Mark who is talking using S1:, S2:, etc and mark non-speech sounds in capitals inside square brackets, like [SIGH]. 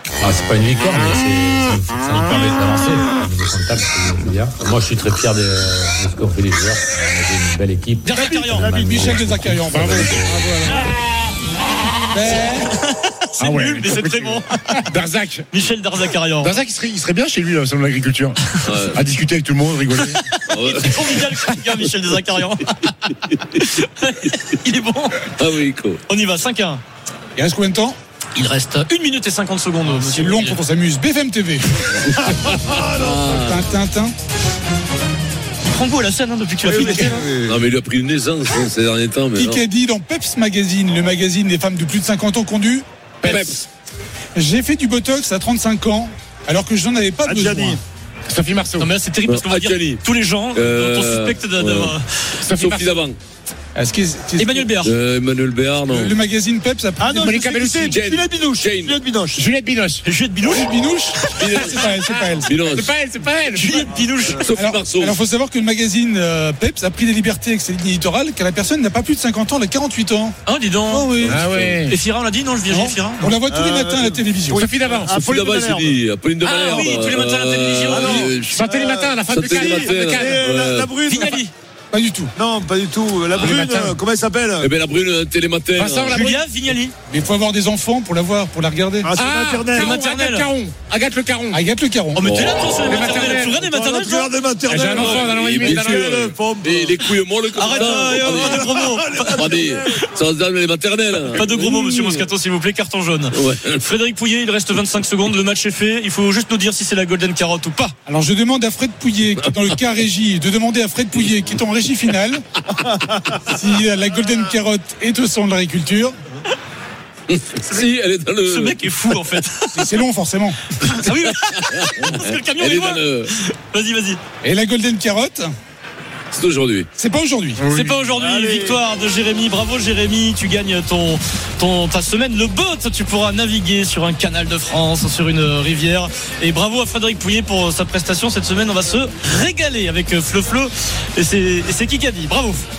S1: Ah, c'est pas une licorne, mais c'est- ça, ça nous permet d'avancer au niveau comptable, c'est- c'est bien. Moi, je suis très fier de, de ce qu'ont fait les joueurs. On avait une belle équipe.
S2: Bien, Zakarian.
S1: Manu,
S3: Michel de Zakarian. Bravo. Ben,
S2: C'est nul, mais c'est très bon.
S4: Darzac.
S2: Michel Darzakarian.
S4: Darzac, il serait, il serait bien chez lui, là, au salon de l'agriculture. À discuter avec tout le monde, rigoler.
S5: Ah,
S2: C'est convivial, ce gars, Michel Darzakarian. Il est bon.
S5: Ah oui, quoi.
S2: On y va, 5-1.
S3: Il reste combien de temps
S2: Il reste 1 minute et 50 secondes.
S3: C'est
S2: monsieur
S3: long
S2: Bourguil.
S3: pour qu'on s'amuse. BFM TV. Tintin.
S2: Il prend goût à la scène hein, depuis que tu as fait l'été, hein.
S5: Non, mais il a pris une aisance hein, ces derniers temps. Mais non.
S3: Picadie dans Peps Magazine, le magazine des femmes de plus de 50 ans qu'on dû.
S5: Peps.
S3: J'ai fait du botox à 35 ans, alors que je n'en avais pas besoin.
S6: Adjani.
S4: Sophie Marceau.
S2: Non, mais là, c'est terrible parce qu'on va dire
S5: Akali.
S2: tous les gens
S5: Euh,
S2: dont on suspecte d'a- d'avoir.
S4: Sophie
S5: Sophie
S4: Marceau.
S5: Davant.
S3: Est-ce que- est-ce que-
S2: Emmanuel Béard.
S5: Euh, Emmanuel Béard, non.
S3: Le magazine Peps a
S6: Ah non, je
S4: Monica
S6: sais qui c'est.
S4: Bellucci.
S5: Jane.
S6: Juliette Binoche.
S5: Jane.
S6: Juliette Binoche.
S4: Juliette Binoche.
S2: Juliette Binouche.
S3: Binouche C'est pas elle, c'est pas elle.
S5: Bilan.
S4: C'est pas elle, c'est pas elle.
S2: Juliette Binouche.
S5: Sophie
S3: Alors,
S5: Marceau.
S3: il faut savoir que le magazine euh, Peps a pris des libertés avec ses lignes éditoriales car la personne n'a pas plus de 50 ans, elle a 48 ans.
S2: Ah, dis donc.
S6: Oh,
S3: Ah oui.
S4: Ah ouais.
S2: Et Fira, on l'a dit, non, je viens
S3: Non,
S2: Fira.
S3: On la voit tous les
S6: Euh,
S3: matins à la télévision.
S4: Sophie Davant.
S6: Ah,
S5: Sophie
S6: Pauline
S5: Davant, il s'est
S6: Malherbe.
S5: dit. Apolline de euh,
S2: Ah
S5: Malherbe.
S2: oui, tous les matins à la télévision.
S5: Ah, non.
S2: Oui.
S4: Santé les matins, la fin de
S5: Santé les
S4: Cannes.
S5: matins.
S4: de
S6: Et
S4: Cannes.
S6: la, la brune.
S2: Finali.
S3: Pas du tout.
S6: Non, pas du tout. La brune,
S4: matin.
S6: euh, comment elle
S5: Eh
S6: s'appelle
S5: bien, la brune, télématin.
S4: Vincent, la
S2: Julia Vignali.
S3: Mais il faut avoir des enfants pour la voir, pour la regarder.
S6: Ah, sur
S4: Ah,
S6: Internet.
S4: Caron,
S2: maternelle.
S4: Agathe Caron. Agathe le Caron.
S3: Agathe Le Caron.
S2: Oh, mais t'es là, toi, sur les
S4: Les
S2: maternelles.
S4: maternelles.
S2: Tu regardes les
S6: Dans Ah, la
S2: maternelles, toi
S6: plupart des maternelles.
S4: J'ai un enfant dans
S3: Eh,
S5: Et
S4: l'anonymat.
S5: bien
S4: dans la-
S5: sûr,
S6: le pompe.
S5: les, les couilles molles comme
S2: Arrête,
S5: ça.
S2: euh,
S5: Attendez.
S2: pas de gros mots.
S5: Attendez, ça se donne les maternelles. hein.
S2: Pas de gros mots, monsieur Moscato, s'il vous plaît, carton jaune.
S5: Ouais. [LAUGHS]
S2: Frédéric Pouillet, il reste 25 secondes, le match est fait. Il faut juste nous dire si c'est la Golden Carotte ou pas.
S3: Alors je demande à Fred Pouillet, qui
S4: [LAUGHS]
S3: est dans le cas régie, de demander à Fred Pouillet, qui est en régie finale, si euh, la Golden Carotte est au centre de l'agriculture.
S5: Si, elle est dans le.
S2: Ce mec est fou, en fait.
S3: Et C'est long forcément.
S2: Ah oui, oui. [LAUGHS] Parce que le camion
S5: Elle
S2: est
S5: est dans
S2: loin.
S5: le.
S2: Vas-y, vas-y.
S3: Et la Golden Carotte,
S5: C'est aujourd'hui.
S3: c'est pas aujourd'hui.
S2: C'est pas aujourd'hui,
S6: Allez.
S2: victoire de Jérémy. Bravo Jérémy, tu gagnes ton, ton ta semaine le boat. Tu pourras naviguer sur un canal de France, sur une rivière. Et bravo à Frédéric Pouillet pour sa prestation cette semaine. On va se régaler avec Fleu Fleu. Et c'est et c'est Kikadi. Bravo.